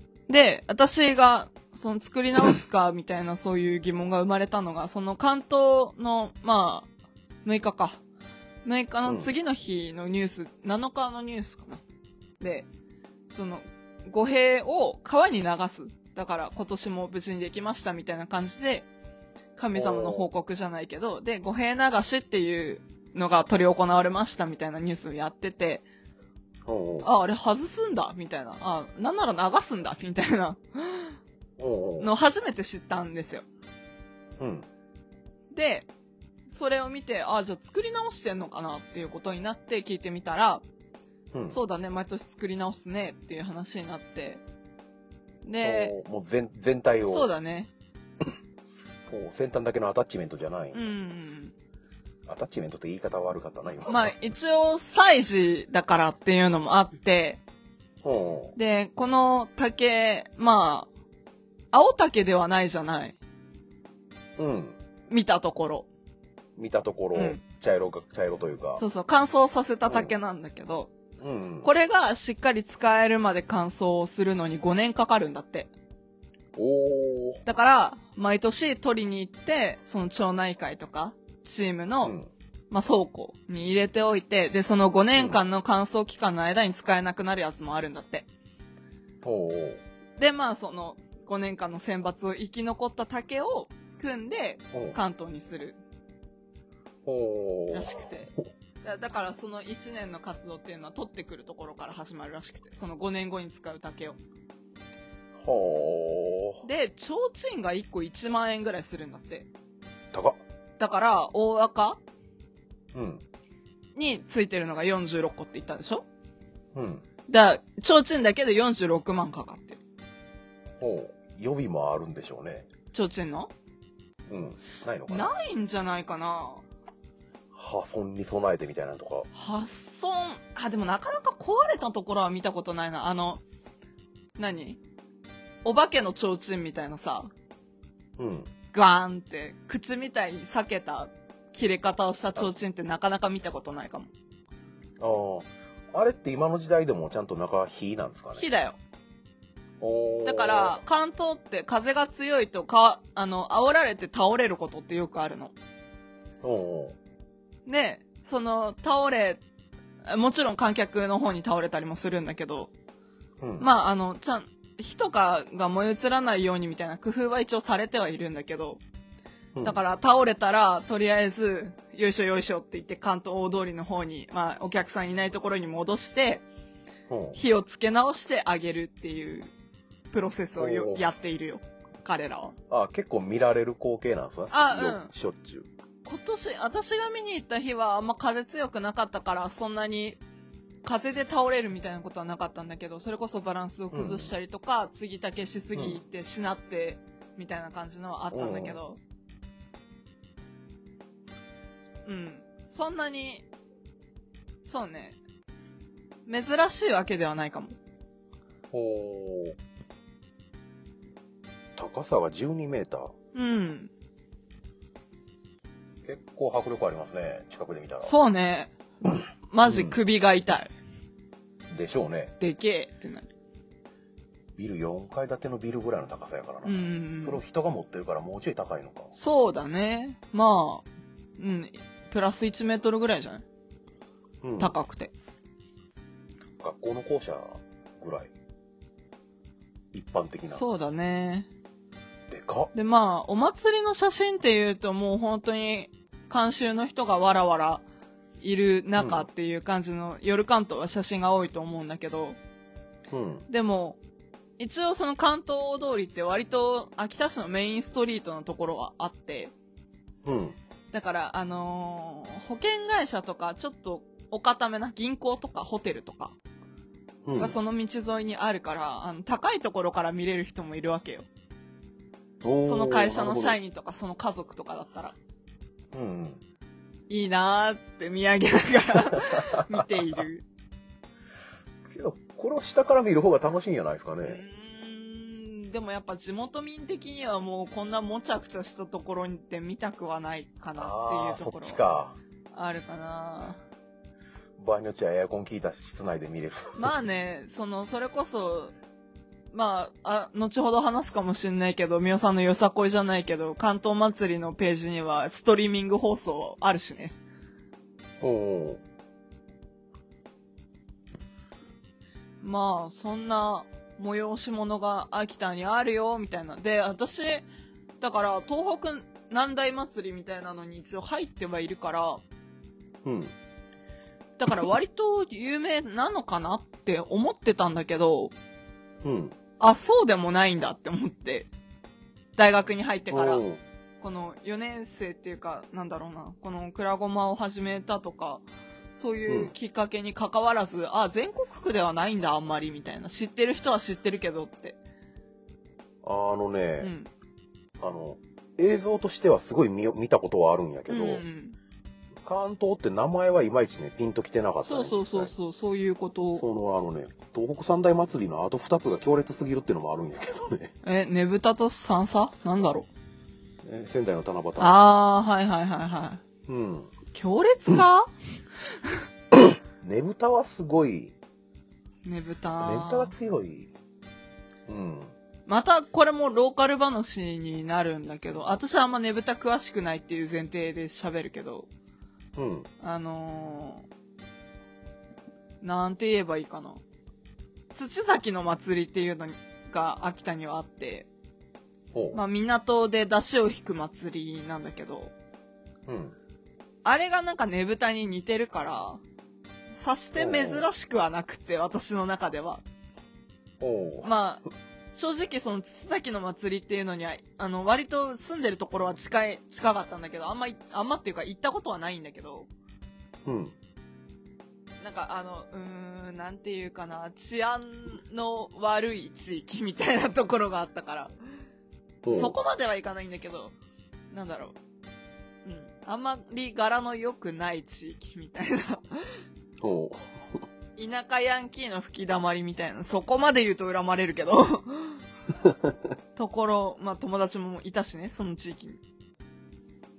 で、私が、その作り直すか、みたいなそういう疑問が生まれたのが、その関東の、まあ、6日か。6日の次の日のニュース、7日のニュースかな。で、その、語弊を川に流す。だから今年も無事にできましたみたいな感じで、神様の報告じゃないけど、で、語弊流しっていうのが取り行われましたみたいなニュースをやってて、おあ、あれ外すんだみたいな。あ、なんなら流すんだみたいなおのを初めて知ったんですよ。うんで、それを見て、あ、じゃあ作り直してんのかなっていうことになって聞いてみたら、うんそうだね、毎年作り直すねっていう話になって。おで、ーもう全全体をそうだね。おー先端だけのアタッチメントじゃない、うん。アタッチメントって言い方悪かったな今まあ、一応、祭事だからっていうのもあって、おで、この竹、まあ、青竹ではないじゃない。ーうん見たところ。見たところ、うん茶色が茶色というかそうそう、乾燥させた竹なんだけど、うんこれがしっかり使えるまで乾燥するのに5年かかるんだって。おーだから、毎年取りに行って、その町内会とか、チームうのんまあ、倉庫に入れておいて、で、その5年間の乾燥期間の間に使えなくなるやつもあるんだって。おうおうで、まあ、その5年間の選抜を生き残った竹を組んで、おう関東にするおうらしくて。だだからその1年の活動っていうのは取ってくるところから始まるらしくて、その5年後に使う竹を。ほうで、提灯が1個1万円ぐらいするんだって。高っだから、大赤うんについてるのが46個って言ったでしょうんだから、提灯だけで46万かかってる。おう予備もあるんでしょうね提灯のうんないのかなないんじゃないかな破損に備えてみたいなのとか発損。あ、でもなかなか壊れたところは見たことないな。あの、何お化けの提灯みたいなさ、うんガーンって、口みたいに裂けた切れ方をした提灯ってなかなか見たことないかも。あああれって今の時代でもちゃんと中火なんですかね火だよ。おうだから、関東って風が強いとか、あの、煽られて倒れることってよくあるの。おうおうで、その、倒れ、もちろん観客の方に倒れたりもするんだけど、うんまあ、あの、ちゃん、火とかが燃え移らないようにみたいな工夫は一応されてはいるんだけど、うんだから倒れたら、とりあえず、よいしょよいしょって言って関東大通りの方に、まあ、お客さんいないところに戻して、うん火をつけ直してあげるっていうプロセスをよおーやっているよ。彼らは。あ結構見られる光景なんですねあようんしょっちゅう今年、私が見に行った日はあんま風強くなかったから、そんなに風で倒れるみたいなことはなかったんだけど、それこそバランスを崩したりとか、継ぎ竹しすぎてしなって、みたいな感じのはあったんだけど。うん。そんなに、そうね。珍しいわけではないかも。ほう高さが12メーターうん。結構迫力ありますね近くで見たらそうね。マジ首が痛い。でしょうねでけえってなる。ビル4階建てのビルぐらいの高さやからな、うんうんうん。それを人が持ってるからもうちょい高いのかそうだね。まあ、うん、プラス1メートルぐらいじゃない、うん高くて。学校の校舎ぐらい一般的なそうだね。でかっで、まあ、お祭りの写真っていうともう本当に監修の人がわらわらいる中っていう感じの、夜関東は写真が多いと思うんだけど、うんでも、一応その関東大通りって割と秋田市のメインストリートのところはあって、うんだから、あのー保険会社とか、ちょっとお固めな銀行とかホテルとか、うんがその道沿いにあるから、あの高いところから見れる人もいるわけよ。そその会社の社員とか、その家族とかだったら、うんうんいいなーって見上げなが ら見ている。けどこれを下から見る方が楽しいんじゃないですかうね、ーん、でもやっぱ地元民的にはもうこんなもちゃくちゃしたところにって見たくはないかなあっていあうとそこっろちはかあるかな。場合によっちゃエアコン効いた室内で見れるまあね、その、それこそ、まあ、あ、後ほど話すかもしんないけど、みおさんのよさこいじゃないけど、関東祭りのページにはストリーミング放送あるしね。おおまあ、そんな催し物が秋田にあるよ、みたいな。で、私、だから、東北南大祭りみたいなのに一応入ってはいるから、うんだから割と有名なのかなって思ってたんだけど、うんあ、そうでもないんだって思って、大学に入ってからう、んこの4年生っていうか、なんだろうな、このクラゴマを始めたとか、そういうきっかけに関わらず、あ、全国区ではないんだ、あんまり、みたいな。知ってる人は知ってるけどって。あのねう、ん。あの映像としてはすごい見よ見たことはあるんやけど、うんうん関東って名前はいまいちねピンときてなかったんそうですそねうそうそう、そういうこと。そのあのね東北三大祭りのあと2つが強烈すぎるっていうのもあるんやけど ねえ、ねぶたと三叉なんだろう。え仙台の七夕あー、はいはいはいはうんい。強烈かねぶたはすごいねねぶぶた。たは強いうんまたこれもローカル話になるんだけど、私はあんまねぶた詳しくないっていう前提で喋るけど、うん。あのーなんて言えばいいかな。土崎の祭りっていうのが秋田にはあって、ほう。まあ港で出汁を引く祭りなんだけど、うん。あれがなんかねぶたに似てるから、さして珍しくはなくて、私の中では。ほう。まあ、正直その土崎の祭りっていうのには、あの、割と住んでるところは近い、近かったんだけど、あんまい、あんまっていうか行ったことはないんだけど、うん。なんかあの、うーん、なんていうかな、治安の悪い地域みたいなところがあったから、ほう。そこまではいかないんだけど、なんだろう。うん。あんまり柄の良くない地域みたいほう。な。田舎ヤンキーの吹き溜まりみたいな。そこまで言うと恨まれるけど。ところ、まあ友達もいたしね、その地域に。